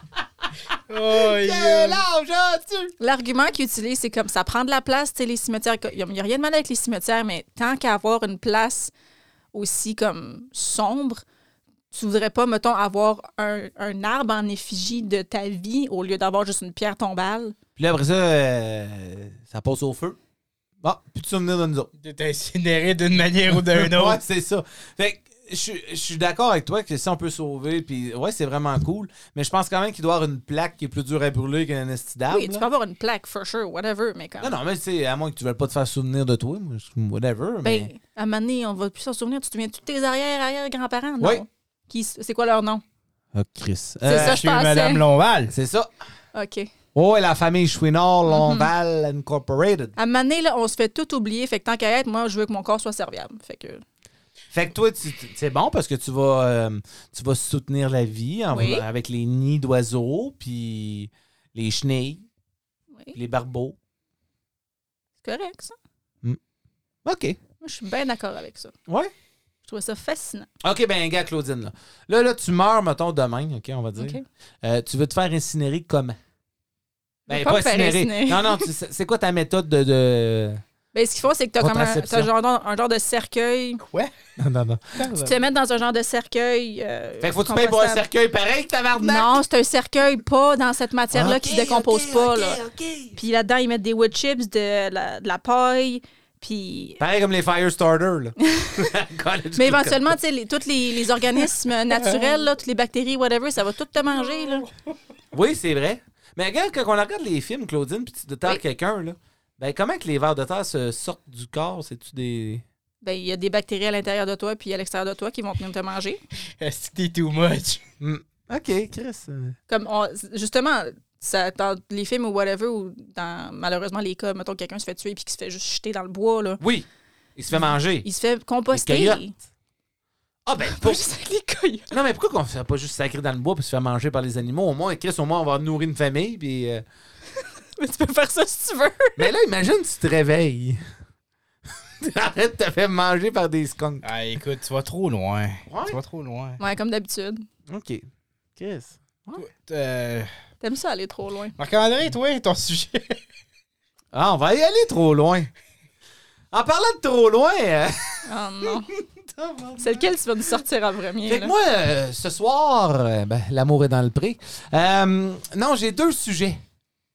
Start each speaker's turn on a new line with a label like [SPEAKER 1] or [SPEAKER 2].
[SPEAKER 1] Oh,
[SPEAKER 2] Quel
[SPEAKER 1] yeah.
[SPEAKER 2] argent tu
[SPEAKER 3] L'argument qu'ils utilisent, c'est comme ça prend de la place, tu sais, les cimetières. Il n'y a rien de mal avec les cimetières, mais tant qu'à avoir une place aussi comme sombre, tu voudrais pas, mettons, avoir un, un arbre en effigie de ta vie au lieu d'avoir juste une pierre tombale.
[SPEAKER 2] Puis là, après ça, euh, ça passe au feu. Bon, plus de souvenirs de nous autres.
[SPEAKER 1] De t'incinérer d'une manière ou d'une
[SPEAKER 2] Ouais,
[SPEAKER 1] autre.
[SPEAKER 2] c'est ça. Fait que je suis- je suis d'accord avec toi que si on peut sauver, puis ouais, c'est vraiment cool. Mais je pense quand même qu'il doit y avoir une plaque qui est plus dure à brûler qu'un estidable.
[SPEAKER 3] Oui, tu peux avoir une plaque, for sure, whatever, mais comme.
[SPEAKER 2] Ah, Non, non, mais tu sais, à moins que tu veuilles pas te faire souvenir de toi, moi, je- whatever.
[SPEAKER 3] Ben,
[SPEAKER 2] mais...
[SPEAKER 3] à un moment donné, on va plus s'en souvenir. Tu te souviens de tous tes arrière-arrière-grands-parents, non?
[SPEAKER 2] Oui.
[SPEAKER 3] Qui, c'est quoi leur nom?
[SPEAKER 2] Ah, Chris.
[SPEAKER 3] C'est
[SPEAKER 2] Euh,
[SPEAKER 3] ça, je
[SPEAKER 1] Chez
[SPEAKER 3] pensais.
[SPEAKER 1] Madame Lonval.
[SPEAKER 2] C'est ça.
[SPEAKER 3] OK.
[SPEAKER 2] Oh, et la famille Chouinard,
[SPEAKER 3] Mhm.
[SPEAKER 2] Lonval Incorporated.
[SPEAKER 3] À un moment donné, là, on se fait tout oublier. Fait que tant qu'à être, moi, je veux que mon corps soit serviable. Fait que...
[SPEAKER 2] Fait que toi, tu- tu- c'est bon parce que tu vas, euh, tu vas soutenir la vie en-
[SPEAKER 3] Oui.
[SPEAKER 2] avec les nids d'oiseaux, puis les chenilles,
[SPEAKER 3] Oui,
[SPEAKER 2] les barbeaux.
[SPEAKER 3] c'est correct, ça.
[SPEAKER 2] OK.
[SPEAKER 3] Moi, je suis bien d'accord avec ça.
[SPEAKER 2] Ouais.
[SPEAKER 3] Je trouvais ça fascinant.
[SPEAKER 2] OK, ben, gars, Claudine, là. Là, là, tu meurs, mettons, demain, OK, on va dire.
[SPEAKER 3] OK.
[SPEAKER 2] Euh, tu veux te faire incinérer comment?
[SPEAKER 3] Je
[SPEAKER 2] Ben,
[SPEAKER 3] veux
[SPEAKER 2] pas,
[SPEAKER 3] pas me faire
[SPEAKER 2] incinérer.
[SPEAKER 3] incinérer.
[SPEAKER 2] Non, non, tu- c'est c'est quoi ta méthode de. de-
[SPEAKER 3] Ben, ce qu'ils font, c'est que t'as comme un,
[SPEAKER 2] Contraception.
[SPEAKER 3] t'as genre, un genre de cercueil.
[SPEAKER 1] Quoi?
[SPEAKER 2] Non, non, non.
[SPEAKER 3] Tu te mets dans un genre de cercueil. euh,
[SPEAKER 2] Fait que faut que tu payes pour un
[SPEAKER 3] compostable.
[SPEAKER 2] cercueil pareil, tabarnak!
[SPEAKER 3] Non, c'est un cercueil pas dans cette matière-là qui se décompose pas. là. Puis là-dedans, ils mettent des wood chips, de la, de la paille, puis...
[SPEAKER 2] Pareil comme les Firestarter, là. College
[SPEAKER 3] Mais
[SPEAKER 2] Club.
[SPEAKER 3] éventuellement, tu sais, les- tous les, les organismes naturels, là, toutes les bactéries, whatever, ça va tout te manger, là.
[SPEAKER 2] Oui, c'est vrai. Mais regarde, quand on regarde les films, Claudine, puis tu déterres
[SPEAKER 3] Oui.
[SPEAKER 2] quelqu'un, là, ben comment que les vers de terre se sortent du corps? C'est-tu des.
[SPEAKER 3] Ben, il y a des bactéries à l'intérieur de toi puis à l'extérieur de toi qui vont venir te manger.
[SPEAKER 1] Est-ce que t'es too much?
[SPEAKER 2] Hmm. OK, Chris. euh,
[SPEAKER 3] Comme, on- justement, ça, dans les films ou whatever, ou dans, malheureusement, les cas, mettons, quelqu'un se fait tuer puis qui se fait juste jeter dans le bois, là.
[SPEAKER 2] Oui, il se fait manger.
[SPEAKER 3] Il se fait
[SPEAKER 2] Les
[SPEAKER 3] composter.
[SPEAKER 2] coyotes. Ah, ben,
[SPEAKER 3] Pas
[SPEAKER 2] pour-
[SPEAKER 3] juste avec les coyotes.
[SPEAKER 2] non, mais pourquoi qu'on ne fait pas juste sacrer dans le bois puis se faire manger par les animaux? Au moins, Chris, au moins, on va nourrir une famille. Puis, euh,
[SPEAKER 3] Mais tu peux faire ça si tu veux.
[SPEAKER 2] Mais là, imagine, tu te réveilles. Arrête de te faire manger par des skunks.
[SPEAKER 1] Ah, écoute, tu vas trop loin.
[SPEAKER 2] Ouais.
[SPEAKER 1] Tu vas trop loin.
[SPEAKER 3] Ouais, comme d'habitude.
[SPEAKER 2] OK. Chris.
[SPEAKER 1] Euh,
[SPEAKER 3] T'aimes ça aller trop loin.
[SPEAKER 1] Marc-André, toi, ton sujet.
[SPEAKER 2] Ah, on va y aller trop loin. En parlant de trop loin. euh,
[SPEAKER 3] Oh non. C'est lequel tu vas nous sortir en premier,
[SPEAKER 2] Fait que
[SPEAKER 3] là?
[SPEAKER 2] moi, euh, ce soir, euh, ben, l'amour est dans le pré. Euh, non, j'ai deux sujets.